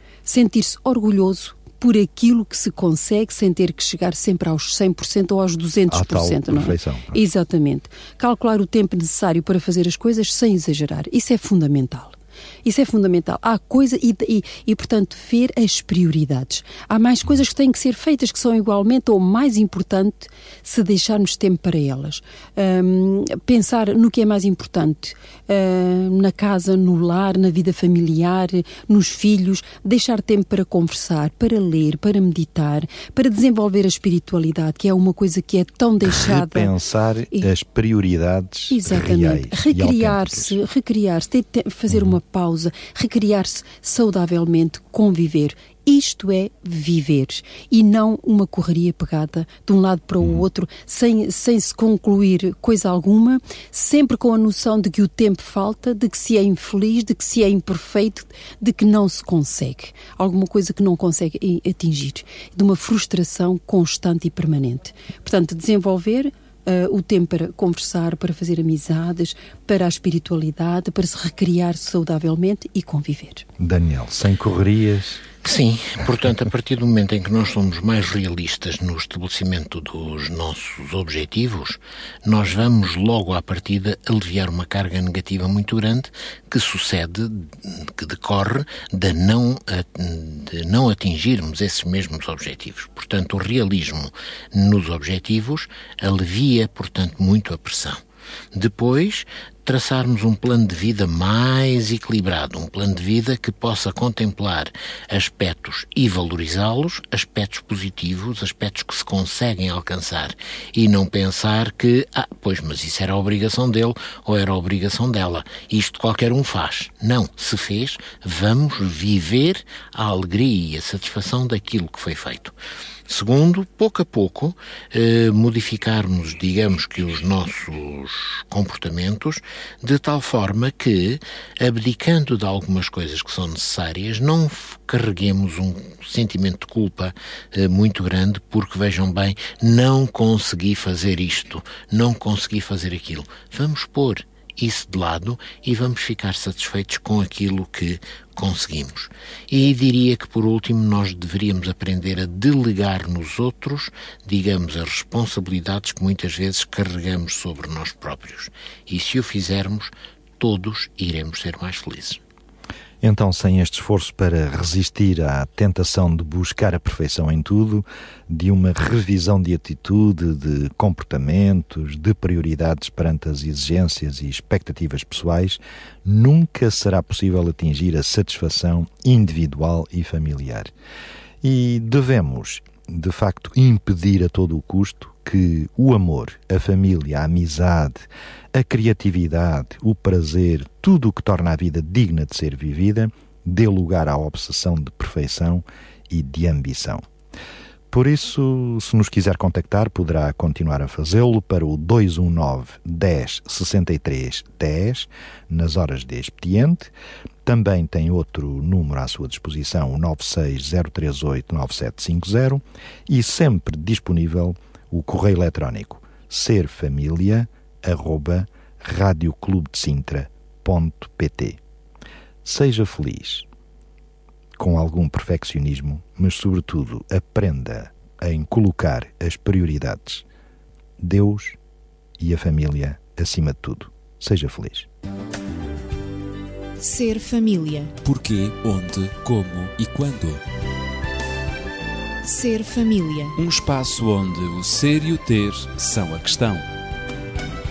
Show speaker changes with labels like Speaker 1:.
Speaker 1: Sentir-se orgulhoso por aquilo que se consegue sem ter que chegar sempre aos 100% ou aos 200%,
Speaker 2: à tal
Speaker 1: não é?
Speaker 2: Perfeição.
Speaker 1: Exatamente. Calcular o tempo necessário para fazer as coisas sem exagerar. Isso é fundamental. Isso é fundamental. Há coisa e, e, e, portanto, ver as prioridades. Há mais coisas que têm que ser feitas que são igualmente ou mais importante se deixarmos tempo para elas. Um, pensar no que é mais importante, uh, na casa, no lar, na vida familiar, nos filhos, deixar tempo para conversar, para ler, para meditar, para desenvolver a espiritualidade, que é uma coisa que é tão deixada.
Speaker 2: Repensar e... as prioridades
Speaker 1: Exatamente. Recriar-se, recriar-se, fazer uhum. uma pausa, recriar-se saudavelmente, conviver. Isto é viver e não uma correria pegada de um lado para o outro, sem, sem se concluir coisa alguma, sempre com a noção de que o tempo falta, de que se é infeliz, de que se é imperfeito, de que não se consegue. Alguma coisa que não consegue atingir. De uma frustração constante e permanente. Portanto, desenvolver uh, o tempo para conversar, para fazer amizades, para a espiritualidade, para se recriar saudavelmente e conviver.
Speaker 2: Daniel, sem correrias,
Speaker 3: Sim, portanto, a partir do momento em que nós somos mais realistas no estabelecimento dos nossos objetivos, nós vamos logo à partida aliviar uma carga negativa muito grande que sucede, que decorre de não, de não atingirmos esses mesmos objetivos. Portanto, o realismo nos objetivos alivia, portanto, muito a pressão. Depois, traçarmos um plano de vida mais equilibrado, um plano de vida que possa contemplar aspectos e valorizá-los, aspectos positivos, aspectos que se conseguem alcançar e não pensar que, ah, pois, mas isso era a obrigação dele ou era a obrigação dela. Isto qualquer um faz. Não, se fez, vamos viver a alegria e a satisfação daquilo que foi feito. Segundo, pouco a pouco, eh, modificarmos, digamos que, os nossos comportamentos de tal forma que, abdicando de algumas coisas que são necessárias, não carreguemos um sentimento de culpa eh, muito grande porque, vejam bem, não consegui fazer isto, não consegui fazer aquilo. Vamos pôr isso de lado e vamos ficar satisfeitos com aquilo que conseguimos. E diria que, por último, nós deveríamos aprender a delegar nos outros, digamos, as responsabilidades que muitas vezes carregamos sobre nós próprios. E se o fizermos, todos iremos ser mais felizes.
Speaker 2: Então, sem este esforço para resistir à tentação de buscar a perfeição em tudo, de uma revisão de atitude, de comportamentos, de prioridades perante as exigências e expectativas pessoais, nunca será possível atingir a satisfação individual e familiar. E devemos, de facto, impedir a todo o custo que o amor, a família, a amizade, a criatividade, o prazer, tudo o que torna a vida digna de ser vivida, dê lugar à obsessão de perfeição e de ambição. Por isso, se nos quiser contactar, poderá continuar a fazê-lo para o 219 10 63 10 nas horas de expediente. Também tem outro número à sua disposição, o 96038 9750 e sempre disponível o correio eletrónico serfamilia@radioclubedesintra.pt. Seja feliz com algum perfeccionismo, mas sobretudo aprenda em colocar as prioridades Deus e a família acima de tudo. Seja feliz.
Speaker 4: Ser família.
Speaker 5: Porquê, onde, como e quando.
Speaker 4: Ser família.
Speaker 5: Um espaço onde o ser e o ter são a questão.